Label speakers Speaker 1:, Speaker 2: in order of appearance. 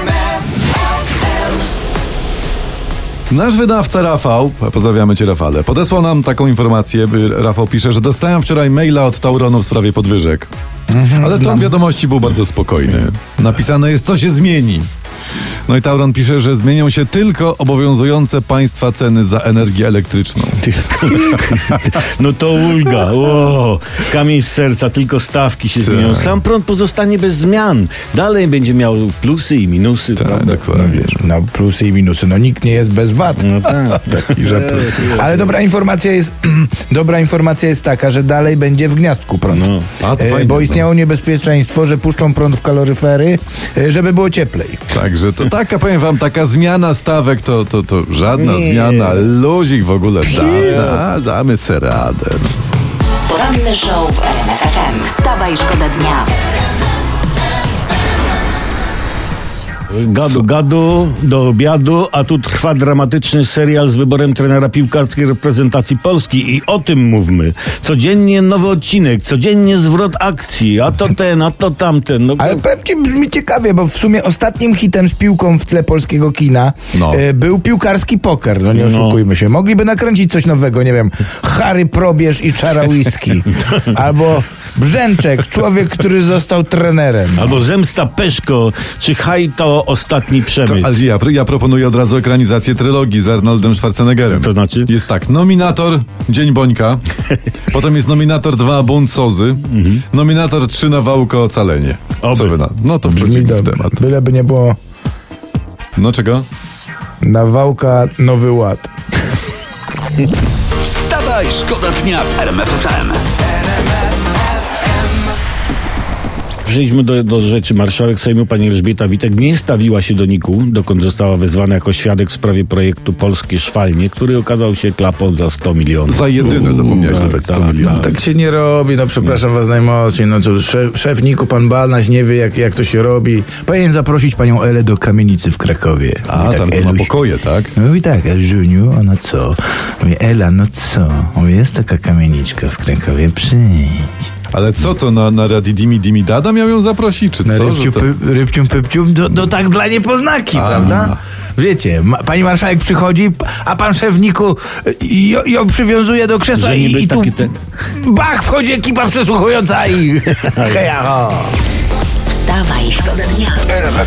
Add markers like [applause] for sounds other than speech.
Speaker 1: FM.
Speaker 2: Nasz wydawca Rafał, pozdrawiamy cię Rafale, podesłał nam taką informację, by Rafał pisze, że dostałem wczoraj maila od Tauronu w sprawie podwyżek. Ale ton wiadomości był bardzo spokojny. Napisane jest, co się zmieni. No i Tauron pisze, że zmienią się tylko obowiązujące państwa ceny za energię elektryczną.
Speaker 3: No to ulga. O, kamień z serca, tylko stawki się zmienią. Sam prąd pozostanie bez zmian. Dalej będzie miał plusy i minusy.
Speaker 2: Tak,
Speaker 3: prawda?
Speaker 2: dokładnie.
Speaker 4: Wiesz, no plusy i minusy. No nikt nie jest bez wad.
Speaker 3: No tak.
Speaker 4: Taki żart. Ale dobra informacja jest [clears throat] dobra informacja jest taka, że dalej będzie w gniazdku prąd.
Speaker 3: No.
Speaker 2: A, to
Speaker 4: E,
Speaker 2: fajnie,
Speaker 4: bo
Speaker 2: no.
Speaker 4: istniało niebezpieczeństwo, że puszczą prąd w kaloryfery, e, żeby było cieplej.
Speaker 2: Także to taka, powiem wam, taka zmiana stawek to, to, to żadna
Speaker 4: Nie.
Speaker 2: zmiana. Luzik w ogóle damy, damy se radę.
Speaker 5: Poranny show w RMF FM. Wstawaj, szkoda dnia.
Speaker 3: Gadu, gadu do obiadu, a tu trwa dramatyczny serial z wyborem trenera piłkarskiej reprezentacji Polski i o tym mówmy. Codziennie nowy odcinek, codziennie zwrot akcji, a to ten, a to tamten. No,
Speaker 4: Ale powiem ci, brzmi ciekawie, bo w sumie ostatnim hitem z piłką w tle polskiego kina
Speaker 2: No.
Speaker 4: e, był piłkarski poker, no nie
Speaker 3: No.
Speaker 4: oszukujmy się. Mogliby nakręcić coś nowego, nie wiem, Harry Probierz i Czara Whisky. [laughs] Albo Brzęczek, człowiek, który został trenerem.
Speaker 3: Albo Zemsta Peszko, czy Haj to ostatni
Speaker 2: To,
Speaker 3: przemysł.
Speaker 2: ale ja, ja proponuję od razu ekranizację trylogii z Arnoldem Schwarzeneggerem.
Speaker 3: To znaczy?
Speaker 2: Jest tak, nominator Dzień Bońka, [laughs] potem jest nominator 2 Bunt Sozy, nominator 3 Nawałko Ocalenie.
Speaker 3: Oby.
Speaker 2: Co wy na? No to
Speaker 4: Brzmi dobrze.
Speaker 2: temat.
Speaker 4: Byleby nie było
Speaker 2: No czego?
Speaker 4: nawałka Nowy Ład.
Speaker 1: Wstawaj, szkoda dnia w RMF
Speaker 3: Przejdźmy do, do rzeczy. Marszałek Sejmu pani Elżbieta Witek nie stawiła się do Niku, dokąd została wezwana jako świadek w sprawie projektu Polskie Szwalnie, który okazał się klapą za 100 milionów.
Speaker 2: Za jedyne zapomniałeś
Speaker 3: tak,
Speaker 2: dodać 100
Speaker 3: tak,
Speaker 2: milionów.
Speaker 4: Tak się nie robi, no przepraszam was najmocniej. No co, szef, szef Niku, pan Balnaś nie wie jak, jak to się robi. Powinien zaprosić panią Elę do kamienicy w Krakowie.
Speaker 2: A,
Speaker 4: Mówi
Speaker 2: tam
Speaker 4: tak,
Speaker 2: to ma pokoje, tak?
Speaker 4: Mówi tak, Elżuniu, ona co? Mówi, Ela, no co? Mówi, jest taka kamieniczka w Krakowie, przyjdź.
Speaker 2: Ale co to, na, na Radidimi Dimi Dada miał ją zaprosić, czy
Speaker 4: Na
Speaker 2: co?
Speaker 4: rybciu,
Speaker 2: to...
Speaker 4: py, rybcium, pypcium, to, to tak dla niepoznaki, prawda? Wiecie, ma, pani marszałek przychodzi, a pan szewniku ją, ją przywiązuje do krzesła
Speaker 3: Że
Speaker 4: i, i tu
Speaker 3: taki ten-
Speaker 4: bach, wchodzi ekipa przesłuchująca i [laughs] heja ho.
Speaker 5: Wstawaj, szkoda dnia.